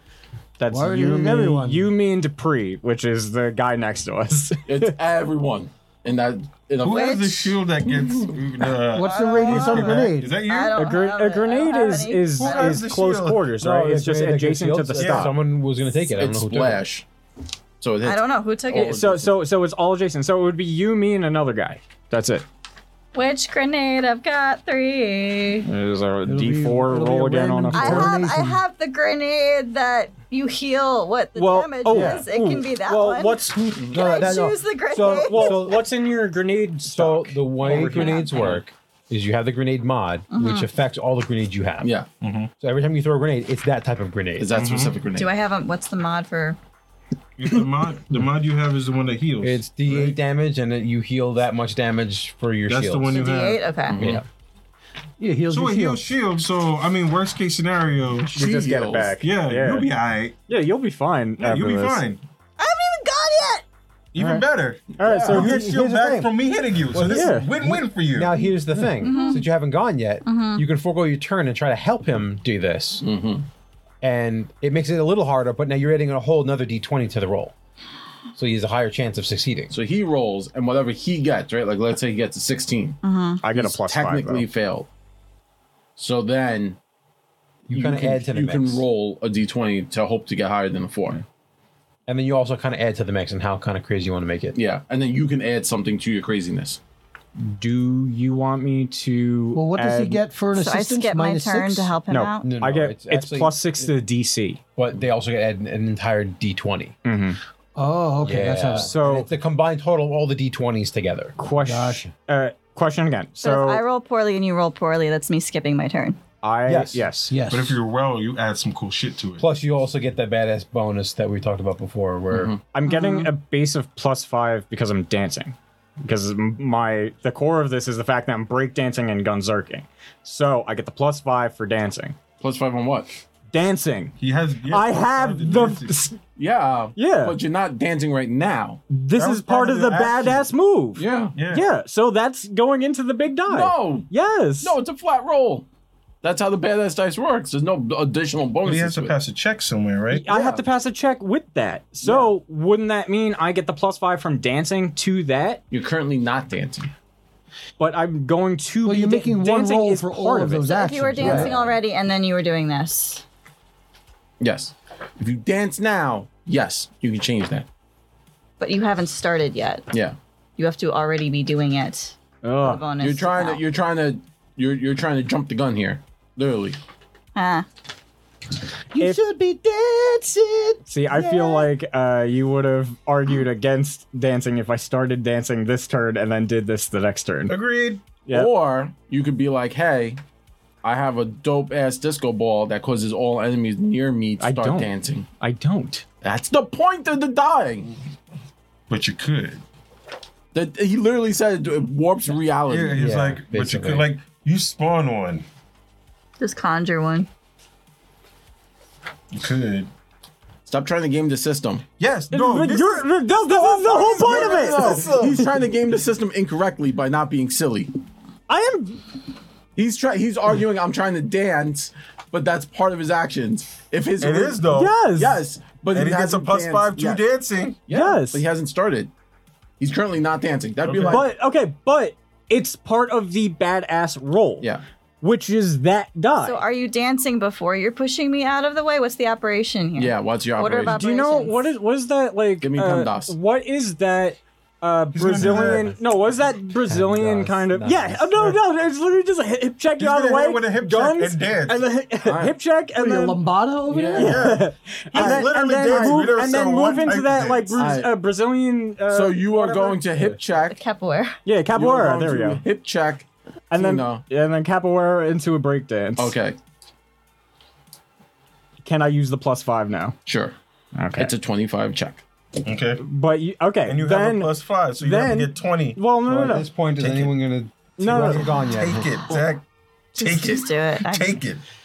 that's Why would you it mean, be everyone? you mean Dupree, which is the guy next to us. It's everyone. And that in a Who has the shield that gets? Uh, What's the radius on a Is grenade? that you? I A, don't have gr- a it. I don't grenade have is any. is, Who has is the close shield? quarters, right? it's just adjacent to the stop. stop. Someone was going to take it. I don't it's know who splash. So it hits. I don't know who took Oh, it. So so so it's all Jason. So it would be you, me, and another guy. That's it. Which grenade? I've got three. There's a be- D4 it'll be roll a again on a random I four. have I Coronation. have the grenade that You heal what the Well, damage oh, is. It ooh, can be that well, one. what's Can I choose the grenade? So, well, what's in your grenade stock? So the way Over here. grenades work is you have the grenade mod, which Mhm. affects all the grenades you have. Yeah. So every time you throw a grenade, it's that type of grenade. Is that specific grenade? Do I have a what's the mod for? the mod, the mod you have is the one that heals. It's D8 damage, and it, you heal that much damage for your That's the shields. one you The have. D8? Okay. Yeah. Yeah, heals so your it shield. heals shield. So I mean, worst case scenario, you You just get it back. Yeah, Yeah. you'll be alright. Yeah, you'll be fine. Yeah, you'll be after this. fine. I haven't even got it. Even Alright. better. All right, so you here- get shield here's the back thing. from me hitting you. So Well, this yeah. is win-win for you. Now here's the thing: Mm-hmm. Mhm. since you haven't gone yet, Mhm. you can forego your turn and try to help him do this, Mm-hmm. and it makes it a little harder. But now you're adding a whole another D20 to the roll, so he has a higher chance of succeeding. So he rolls, and whatever he gets, right? Like, let's say he gets a 16. I get a He's plus technically five. failed. So then You, kind of can, add to the you mix, can roll a d20 to hope to get higher than a four. and then you also kind of add to the mix and how kind of crazy you want to make it. Yeah, and then you can add something to your craziness. Though. Do you want me to? Well, what does he add- get for an so I assistance? skip my Minus turn six? to help him No. out. No, no, I get it's it's, actually- plus six to DC. But they also add an, an entire D20. Mm-hmm. Oh, okay. That's how. So- And it's the combined total of all the D20s together. Question. Gotcha. Uh, question again. So, So, if I roll poorly and you roll poorly, that's me skipping my turn. I Yes. yes. Yes. But if you're well, you add some cool shit to it. Plus, you also get that badass bonus that we talked about before, Mm-hmm. where I'm getting a base of plus five because I'm dancing. Because m- my the core of this is the fact that I'm breakdancing and gunzerking. So I get the plus five for dancing. Plus five on what? Dancing. he has. yeah, I he have started the dancing. s- Yeah. Yeah. But you're not dancing right now. this That was is part of the action. badass move. Yeah. Yeah. Yeah, so that's going into the big die. No. Yes. No, it's a flat roll. That's how the badass dice works. There's no additional But bonus. he has to pass a check somewhere, right? I have to pass a check with that. So wouldn't that mean I get the plus five from dancing to that? You're currently not dancing. But I'm going to well, be you're da- making one dancing roll is for all part of it. those So if actions. you were right? dancing already and then you were doing this, Yes. If you dance now, yes, you can change that. but you haven't started yet, Yeah. you have to already be doing it. Ugh. The bonus Oh. You're is trying out. to you're trying to you're you're trying to jump the gun here. Literally. Ah. You If- should be dancing. See, I feel like uh, you would have argued against dancing if I started dancing this turn and then did this the next turn. Agreed. Yeah. Or you could be like, hey, I have a dope ass disco ball that causes all enemies near me to I start don't. dancing. I don't. That's the point of the dying. But you could. That he literally said it warps reality. Yeah, he's Yeah, like, but you basically. could like you spawn one. Just conjure one. You could. Stop trying to game the system. Yes. No. But This, you're- this, this is the whole point of it. He's trying to game the system incorrectly by not being silly. I am. He's try he's arguing I'm trying to dance, but that's part of his actions. If his it is though. Yes. Oh, Yes, but And he gets a hasn't plus danced five to yet. dancing. Yeah, Yes. but he hasn't started. He's currently not dancing. That'd be Okay. like But okay, but it's part of the badass roll. yeah. Which is that die. So are you dancing before you're pushing me out of the way? What's the operation here? Yeah, what's your What are operation? about- Do you know what is what is that like? Give me uh, Pendas. What is that? Uh, gonna do Brazilian? that. No, what is that Brazilian Pendas, kind of? nice. Yeah, uh, no, no, it's literally just a hip hip check you He's out of the gonna way hit with a hip check guns, and dance. and the hip, Alright. hip check, and Your then lambada over Yeah. there. yeah, and then, and literally then dancing. We move, never and saw then one move into type that of like dance. Bra- Alright. uh, Brazilian. Uh, so you are whatever. going to hip check. Capoeira. yeah You are capoeira. going There we to go. Hip check. And then Latino. and then capoeira into a break dance. Okay, Can I use the plus five now? sure. Okay. It's a twenty-five check. Okay. but you, okay. And you then have a plus five, so you have then- to get twenty. well, no, no, Well, no. at this point, is Take it. anyone going to? No, no, hasn't no. gone yet. Take it, Zach. Take it. Just do it. I, Take it.